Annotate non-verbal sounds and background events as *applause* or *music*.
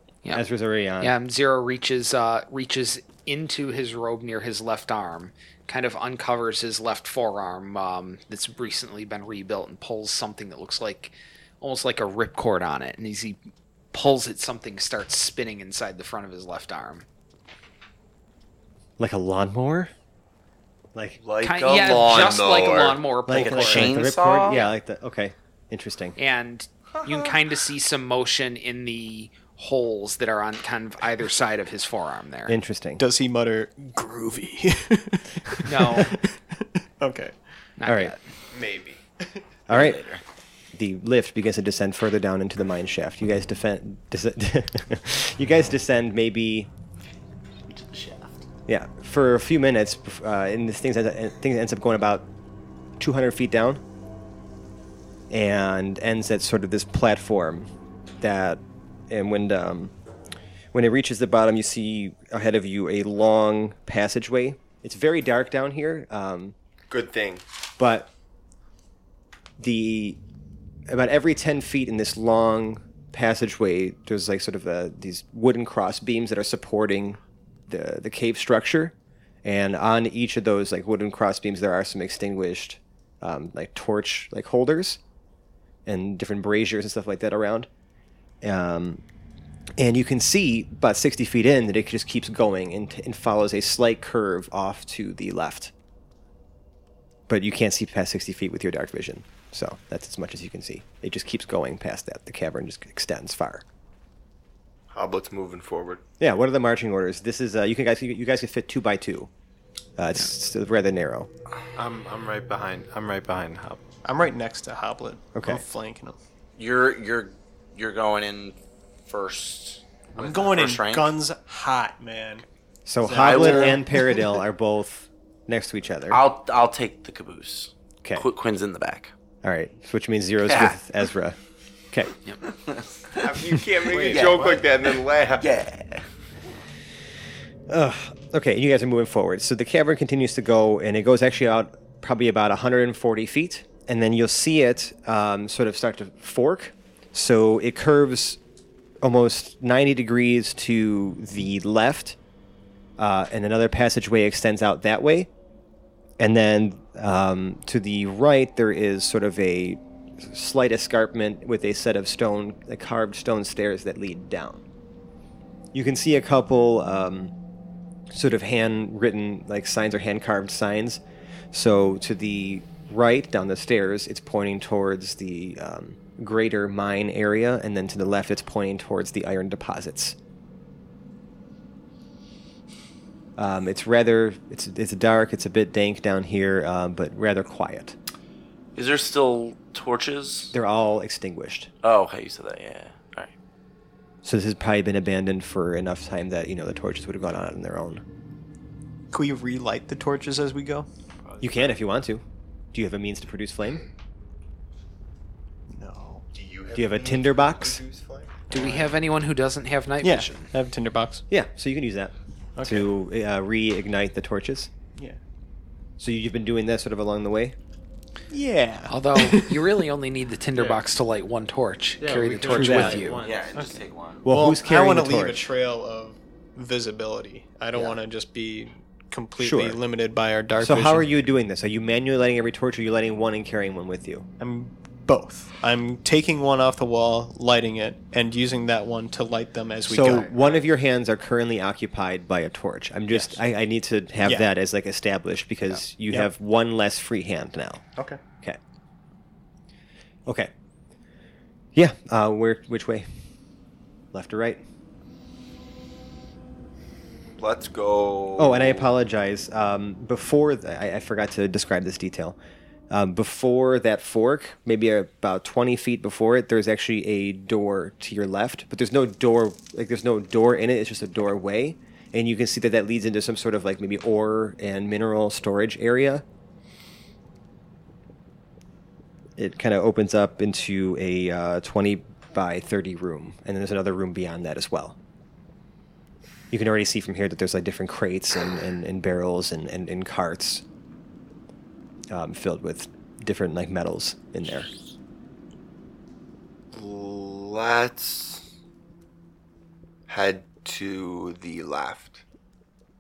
Yeah. Ezra's already on. Yeah, um, Zero reaches uh, reaches into his robe near his left arm, kind of uncovers his left forearm um, that's recently been rebuilt, and pulls something that looks like almost like a ripcord on it. And as he pulls it, something starts spinning inside the front of his left arm. Like a lawnmower? Like, Like Ki- a yeah, lawnmower. just like a lawnmower pull like cord. like the ripcord? chainsaw? Yeah, like the. Okay. Interesting. and you can kind of see some motion in the holes that are on kind of either side of his forearm there. Interesting. Does he mutter groovy? *laughs* no, okay. not All right. yet. Maybe. All right. The lift begins to descend further down into the mine shaft. You guys defend. *laughs* Des- you guys descend maybe. Yeah, for a few minutes, bef- uh, and this thing ends, thing ends up going about 200 feet down, and ends at sort of this platform. That, and when um, when it reaches the bottom, you see ahead of you a long passageway. It's very dark down here. Um, Good thing. but the about every 10 feet in this long passageway there's like sort of uh these wooden cross beams that are supporting the the cave structure and on each of those like wooden cross beams there are some extinguished um, like torch like holders and different braziers and stuff like that around um, and you can see about 60 feet in that it just keeps going and, and follows a slight curve off to the left but you can't see past 60 feet with your dark vision. So that's as much as you can see. It just keeps going past that. The cavern just extends far. Hoblet's moving forward. Yeah. What are the marching orders? This is uh, you can guys you, you guys can fit two by two. Uh, it's still rather narrow. I'm I'm right behind. I'm right behind Hop. I'm right next to Hoblet. Okay. I'm flanking him. You're you're you're going in first. I'm with going in first rank. guns hot, man. So I Hoblet will- and Paradil are both next to each other. I'll I'll take the caboose. Okay. Qu- Quinn's in the back. All right. Which means zeros with Ezra. Okay. You can't make a joke like that *laughs* and then laugh. Yeah. Okay, you guys are moving forward. So the cavern continues to go, and it goes actually out probably about 140 feet, and then you'll see it um, sort of start to fork. So it curves almost 90 degrees to the left, uh, and another passageway extends out that way. And then um, to the right, there is sort of a slight escarpment with a set of stone, carved stone stairs that lead down. You can see a couple. Um, sort of handwritten like signs or hand carved signs. So to the right down the stairs, it's pointing towards the um, greater mine area, and then to the left, it's pointing towards the iron deposits. Um, it's rather it's it's dark. It's a bit dank down here, uh, but rather quiet. Is there still torches? They're all extinguished. Oh, okay, you said that. Yeah. All right. So this has probably been abandoned for enough time that you know the torches would have gone out on their own. Can we relight the torches as we go? You can if you want to. Do you have a means to produce flame? No. Do you have a tinder box? Do we have anyone who doesn't have night Yeah. vision? I have a tinderbox. Yeah, so you can use that to uh, reignite the torches. Yeah. So you've been doing that sort of along the way. Yeah. Although you really only need the tinderbox to light one torch. Carry the torch do that. with you. Yeah, and just take one. Well, Well, who's carrying I want the to leave a torch? trail of visibility. I don't want to just be completely Sure. limited by our dark so vision. how are you doing this? Are you manually lighting every torch, or are you lighting one and carrying one with you? I'm both. I'm taking one off the wall, lighting it, and using that one to light them as we so go. one of your hands are currently occupied by a torch. I'm just I, I need to have Yeah. that as like established because you Yep. have one less free hand now. Okay. Okay. Okay. Yeah. Uh, where? Which way? Left or right? Let's go. Oh, and I apologize. Um, before th- I, I forgot to describe this detail. Um, before that fork, maybe about twenty feet before it, there's actually a door to your left, but there's no door. Like there's no door in it. It's just a doorway, and you can see that that leads into some sort of like maybe ore and mineral storage area. It kind of opens up into a uh, 20 by 30 room, and then there's another room beyond that as well. You can already see from here that there's like different crates and, and, and barrels and, and, and carts um, filled with different like metals in there. Let's head to the left.